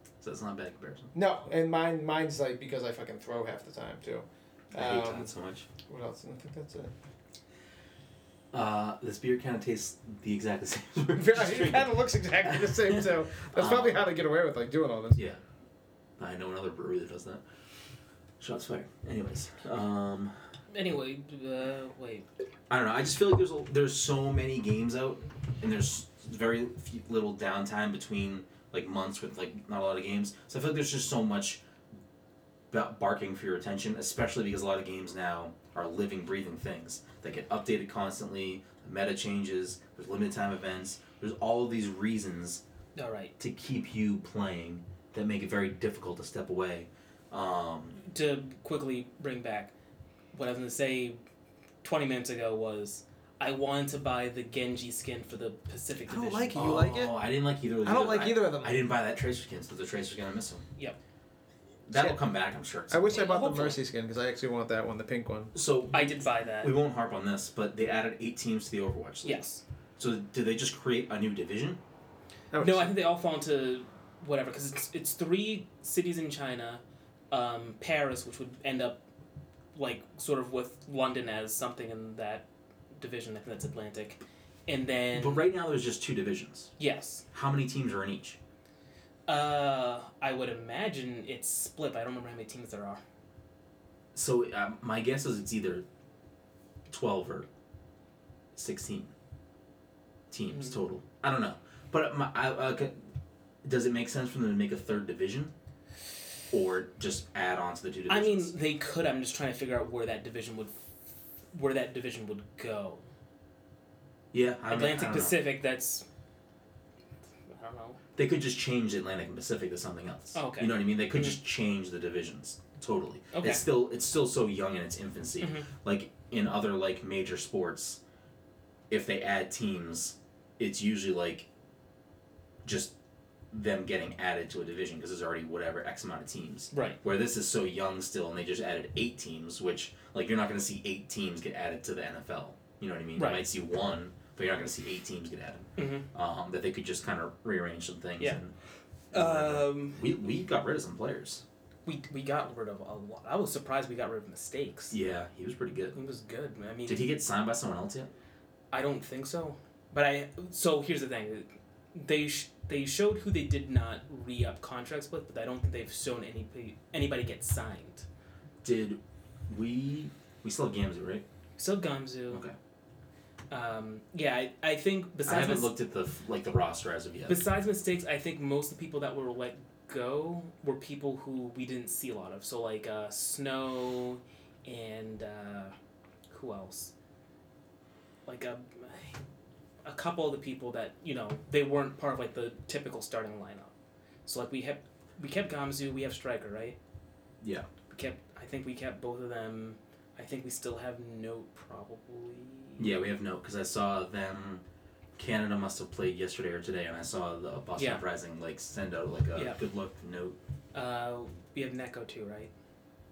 So that's not a bad comparison. No, and mine. Mine's like because I fucking throw half the time too. I hate Um, that so much. what else? I think that's it. Uh, this beer kind of tastes the exact the same. as we're just it drinking. kind of looks exactly the same too. That's probably how they get away with like doing all this. yeah, I know another brewery that does that. Shots fired. Anyways, um, Anyway, uh, wait. I don't know. I just feel like there's a, there's so many games out, and there's very few, little downtime between like months with like not a lot of games. So I feel like there's just so much ba- barking for your attention, especially because a lot of games now are living, breathing things that get updated constantly. The meta changes. There's limited time events. There's all of these reasons All right. to keep you playing that make it very difficult to step away. Um, to quickly bring back what I was gonna say twenty minutes ago was I wanted to buy the Genji skin for the Pacific I don't Division. like it. You like oh, I didn't like either of those. I don't like either of them. I didn't buy that tracer skin, so the tracer's gonna miss him. Yep. That'll Yeah. come back, I'm sure. I wish I bought the Hopefully. Mercy skin because I actually want that one, the pink one. So I did buy that. we won't harp on this, but they added eight teams to the Overwatch League. Yes. So did they just create a new division? That would No, I just- think they all fall into whatever because it's it's three cities in China, um, Paris, which would end up like sort of with London as something in that division. I think that's Atlantic, and then But right now there's just two divisions. yes, How many teams are in each? uh, I would imagine it's split. But I don't remember how many teams there are. So uh, my guess is it's either twelve or sixteen teams Mhm. total. I don't know, but my, I, I could- does it make sense for them to make a third division, or just add on to the two I divisions? mean, they could. I'm just trying to figure out where that division would, where that division would go. yeah, I mean, I Atlantic don't know. Pacific. That's. I don't know. They could just change Atlantic and Pacific to something else. Oh, okay. You know what I mean? They could Mhm. just change the divisions totally. Okay. It's still it's still so young in its infancy. Mhm. Like in other like major sports, if they add teams, it's usually like just them getting added to a division because there's already whatever X amount of teams. Right. Where this is so young still, and they just added eight teams, which like you're not going to see eight teams get added to the NFL. You know what I mean? Right. You might see one, but you're not going to see eight teams get added. Mm-hmm. Um, that they could just kind of rearrange some things. Yeah. And, Uh, Um, we we got rid of some players. we we got rid of a lot. I was surprised we got rid of mistakes. Yeah, he was pretty good. He was good. man. I mean, Did he get signed by someone else yet? I don't think so. But I so here's the thing, they sh- they showed who they did not re up contracts with, but I don't think they've shown anybody anybody get signed. Did we? We still have Gamzu, right? Still Gamzu. Okay. Um, yeah, I, I think I besides haven't mis- looked at the like the roster as of yet. besides mistakes, I think most of the people that were let go were people who we didn't see a lot of. So like uh, Snow and uh, who else? Like a a couple of the people that you know they weren't part of like the typical starting lineup. So like we have we kept Gamzu, we have Striker, right? Yeah. We kept I think we kept both of them. I think we still have Note probably. Yeah, we have no because I saw them. Canada must have played yesterday or today, and I saw the Boston Yeah. Rising like send out like a Yeah. good luck note. Uh, we have Neko too, right?